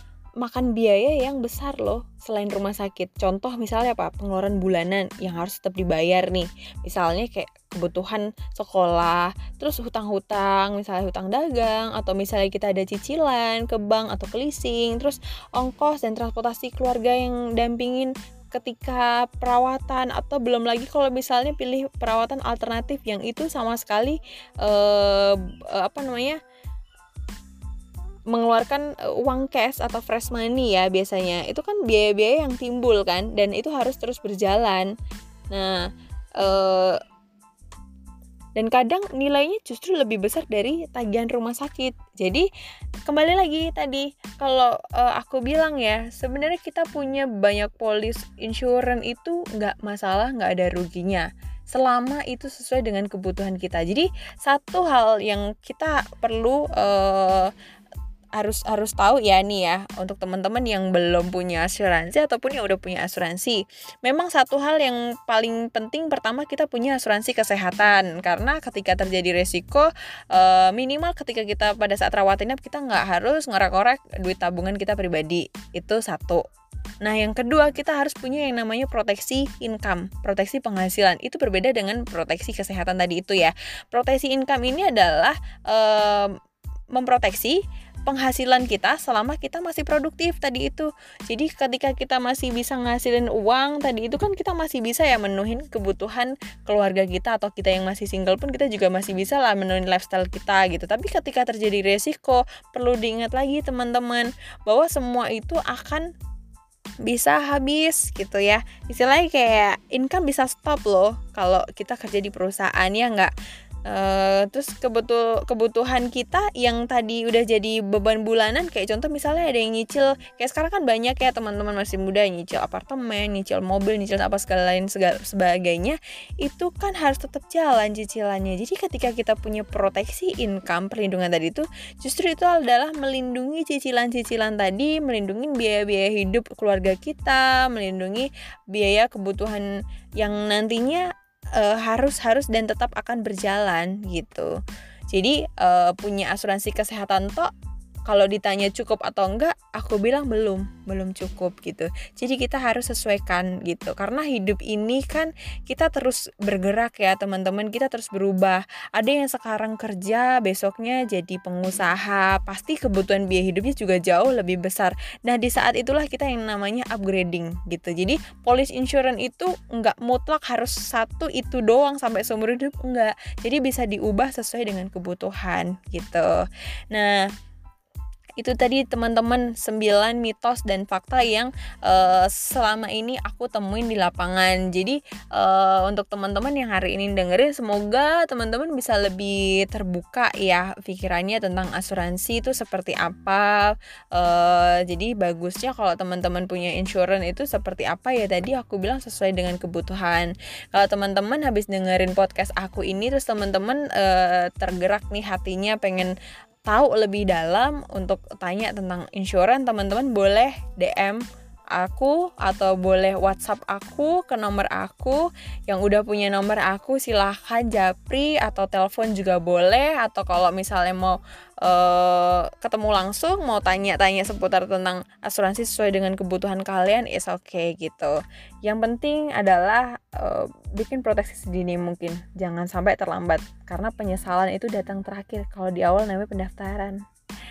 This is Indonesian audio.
makan biaya yang besar loh selain rumah sakit. Contoh misalnya apa? Pengeluaran bulanan yang harus tetap dibayar nih. Misalnya kayak kebutuhan sekolah, terus hutang-hutang, misalnya hutang dagang atau misalnya kita ada cicilan ke bank atau ke leasing, terus ongkos dan transportasi keluarga yang dampingin ketika perawatan atau belum lagi kalau misalnya pilih perawatan alternatif yang itu sama sekali eh, apa namanya mengeluarkan eh, uang cash atau fresh money ya biasanya. Itu kan biaya-biaya yang timbul kan dan itu harus terus berjalan. Nah eh, dan kadang nilainya justru lebih besar dari tagihan rumah sakit. Jadi kembali lagi tadi kalau eh, aku bilang ya sebenarnya kita punya banyak polis insurance itu nggak masalah nggak ada ruginya. Selama itu sesuai dengan kebutuhan kita. Jadi satu hal yang kita perlu uh, harus harus tahu ya nih ya untuk teman-teman yang belum punya asuransi ataupun yang udah punya asuransi. Memang satu hal yang paling penting pertama kita punya asuransi kesehatan karena ketika terjadi resiko uh, minimal ketika kita pada saat rawat inap kita nggak harus ngorek-ngorek duit tabungan kita pribadi itu satu. Nah, yang kedua, kita harus punya yang namanya proteksi income, proteksi penghasilan. Itu berbeda dengan proteksi kesehatan tadi itu ya. Proteksi income ini adalah uh, memproteksi penghasilan kita selama kita masih produktif tadi itu. Jadi ketika kita masih bisa ngasilin uang tadi itu kan kita masih bisa ya menuhin kebutuhan keluarga kita atau kita yang masih single pun kita juga masih bisa lah menuhin lifestyle kita gitu. Tapi ketika terjadi resiko perlu diingat lagi teman-teman bahwa semua itu akan bisa habis gitu ya istilahnya kayak income bisa stop loh kalau kita kerja di perusahaan ya nggak Uh, terus kebutuh kebutuhan kita yang tadi udah jadi beban bulanan kayak contoh misalnya ada yang nyicil kayak sekarang kan banyak ya teman-teman masih muda yang nyicil apartemen, nyicil mobil, nyicil apa segala lain segala sebagainya itu kan harus tetap jalan cicilannya. Jadi ketika kita punya proteksi income perlindungan tadi itu justru itu adalah melindungi cicilan-cicilan tadi, melindungi biaya-biaya hidup keluarga kita, melindungi biaya kebutuhan yang nantinya uh, harus harus dan tetap akan berjalan gitu. Jadi uh, punya asuransi kesehatan toh kalau ditanya cukup atau enggak aku bilang belum belum cukup gitu. Jadi kita harus sesuaikan gitu. Karena hidup ini kan kita terus bergerak ya teman-teman. Kita terus berubah. Ada yang sekarang kerja besoknya jadi pengusaha. Pasti kebutuhan biaya hidupnya juga jauh lebih besar. Nah di saat itulah kita yang namanya upgrading gitu. Jadi police insurance itu enggak mutlak harus satu itu doang sampai seumur hidup enggak. Jadi bisa diubah sesuai dengan kebutuhan gitu. Nah itu tadi teman-teman 9 mitos dan fakta yang uh, selama ini aku temuin di lapangan. Jadi uh, untuk teman-teman yang hari ini dengerin semoga teman-teman bisa lebih terbuka ya pikirannya tentang asuransi itu seperti apa. Uh, jadi bagusnya kalau teman-teman punya insurance itu seperti apa ya tadi aku bilang sesuai dengan kebutuhan. Kalau teman-teman habis dengerin podcast aku ini terus teman-teman uh, tergerak nih hatinya pengen tahu lebih dalam untuk tanya tentang insurance teman-teman boleh DM aku atau boleh WhatsApp aku ke nomor aku. Yang udah punya nomor aku silahkan japri atau telepon juga boleh. Atau kalau misalnya mau uh, ketemu langsung mau tanya-tanya seputar tentang asuransi sesuai dengan kebutuhan kalian is okay gitu. Yang penting adalah uh, bikin proteksi sedini mungkin. Jangan sampai terlambat karena penyesalan itu datang terakhir. Kalau di awal namanya pendaftaran.